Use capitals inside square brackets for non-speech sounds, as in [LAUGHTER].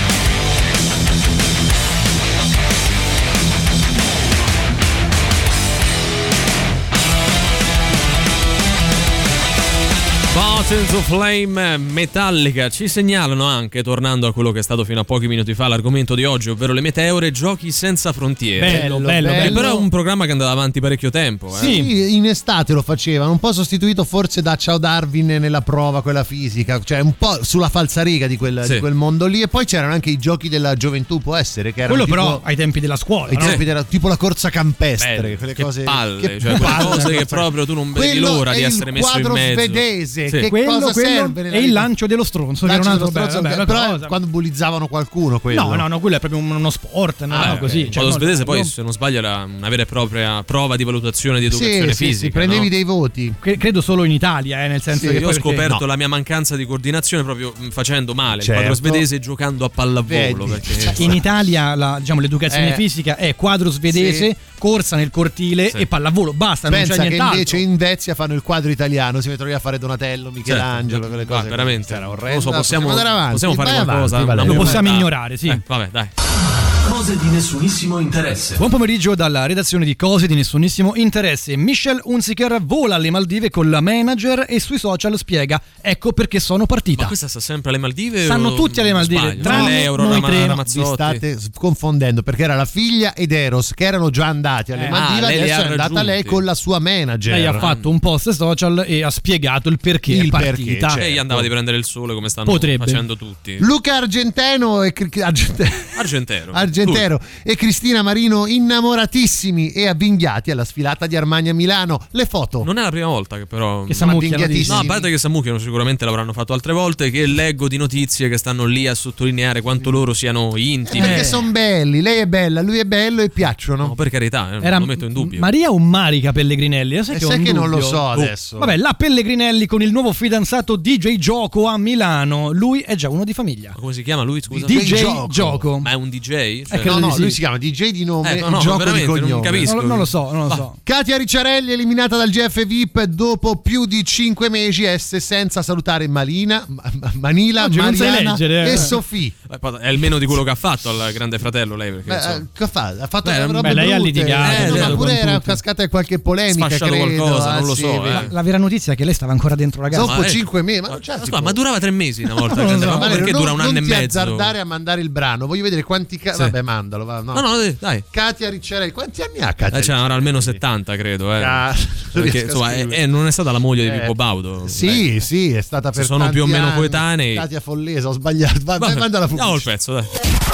Flame Metallica ci segnalano anche, tornando a quello che è stato fino a pochi minuti fa l'argomento di oggi, ovvero le meteore, giochi senza frontiere. Bello, bello, bello. Però è un programma che andava avanti parecchio tempo. Eh. Sì, in estate lo facevano, un po' sostituito forse da Ciao Darwin nella prova, quella fisica, cioè un po' sulla falsariga di quel, Sì. di quel mondo lì. E poi c'erano anche i giochi della gioventù, può essere, che erano Quello tipo, però ai tempi della scuola. ai no? tempi della- tipo la corsa campestre, Bello, quelle che cose palle, che cioè quelle palle, cose che proprio tu non vedi Quello l'ora di essere messo in mezzo. svedese, Sì. che quello, cosa serve e il lancio dello stronzo, che era un Lancio altro bello, stronzo, bella però cosa. quando bullizzavano qualcuno quello. No, no, no, quello è proprio un- uno sport, no, Ah, no, così. Il cioè, modo no, svedese poi, io- se non sbaglio, era una vera e propria prova di valutazione di educazione Sì, sì, fisica. sì, prendevi no? dei voti. cre- credo solo in Italia, eh, nel senso Sì, che io ho scoperto no. la mia mancanza di coordinazione proprio mh, facendo male Certo. il quadro svedese giocando a pallavolo. Perché, In Italia la- diciamo, l'educazione Eh. fisica è quadro svedese, Sì. corsa nel cortile Sì. e pallavolo, basta, non Pensa c'è che nient'altro. invece in Vezia fanno il quadro italiano, si mettono lì a fare Donatello, Michelangelo, Certo. quelle Va, cose. veramente. Era orrendo. lo so, possiamo, possiamo fare Vai qualcosa. avanti. Lo possiamo ignorare, sì. Eh, vabbè, dai. Cose di nessunissimo interesse. Buon pomeriggio dalla redazione di Cose di nessunissimo interesse. Michelle Hunziker vola alle Maldive con la manager e sui social spiega ecco perché sono partita. Ma questa sta sempre alle Maldive? Stanno o- tutti alle Maldive, tranne lei, Euro, noi Rama- tre. Vi state confondendo perché era la figlia ed Eros che erano già andati alle Eh, Maldive, ah, adesso è andata raggiunti. lei con la sua manager. Lei ha fatto un post social e ha spiegato il perché Il è perché, partita. certo. Lei andava di prendere il sole come stanno Potrebbe. facendo tutti. Luca Argenteno e Cri- Argente- Argentero. Argentero e Cristina Marino innamoratissimi e avvinghiati alla sfilata di Armani a Milano. Le foto. Non è la prima volta che però. Che s'ammucchiano, Avvinghiatissimi. No, a parte che s'ammucchiano, sicuramente l'avranno fatto altre volte. Che leggo di notizie che stanno lì a sottolineare quanto loro siano intimi. Perché sono belli, lei è bella, lui è bello e piacciono. No, per carità, eh, Era non lo metto in dubbio. Maria o Marica Pellegrinelli? Sai E che, sai che non lo so Oh. adesso. Vabbè, la Pellegrinelli con il nuovo fidanzato DJ Gioco a Milano. Lui è già uno di famiglia. Ma come si chiama lui? Scusa. DJ Gioco. Gioco. Ma è un DJ? Cioè- Eh, No, no, sì. lui si chiama DJ di nome Eh, no, no, gioco di veramente, non cognome. capisco. Non, non lo so, non lo so. Katia Ricciarelli eliminata dal GF VIP dopo più di 5 mesi S senza salutare Malina, Ma- Ma- Manila, Oggi non Mariana leggere, eh. e Sofì. È il meno di quello che ha fatto al grande fratello lei. Perché, Beh, eh, che fa? Ha fatto Beh, robe beh, lei ha litigato, Eh, no, ma pure era cascata in qualche polemica, Sfasciato credo. qualcosa, ah, non lo sì, so, eh. La, la vera notizia è che lei stava ancora dentro la casa. Dopo Ma ecco. 5 mesi, ma Ma, non aspetta, ma durava tre mesi una volta. Non ma perché non, dura un anno non e ti mezzo? azzardare a mandare il brano. Voglio vedere quanti. Sì. Vabbè, mandalo. Va, no. No, no, dai, dai. Katia Ricciarelli, quanti anni ha Katia? Eh, ce n'era almeno Ricciarelli? 70, credo. Eh. Ah, [LAUGHS] non Perché insomma, è- non è stata la moglie di Eh, Pippo Baudo. Sì, Eh. sì, è stata per sono tanti più o meno anni. coetanei. Katia Follesa, ho sbagliato. Va, Vabbè, manda la andiamo al pubblicità. pezzo, dai.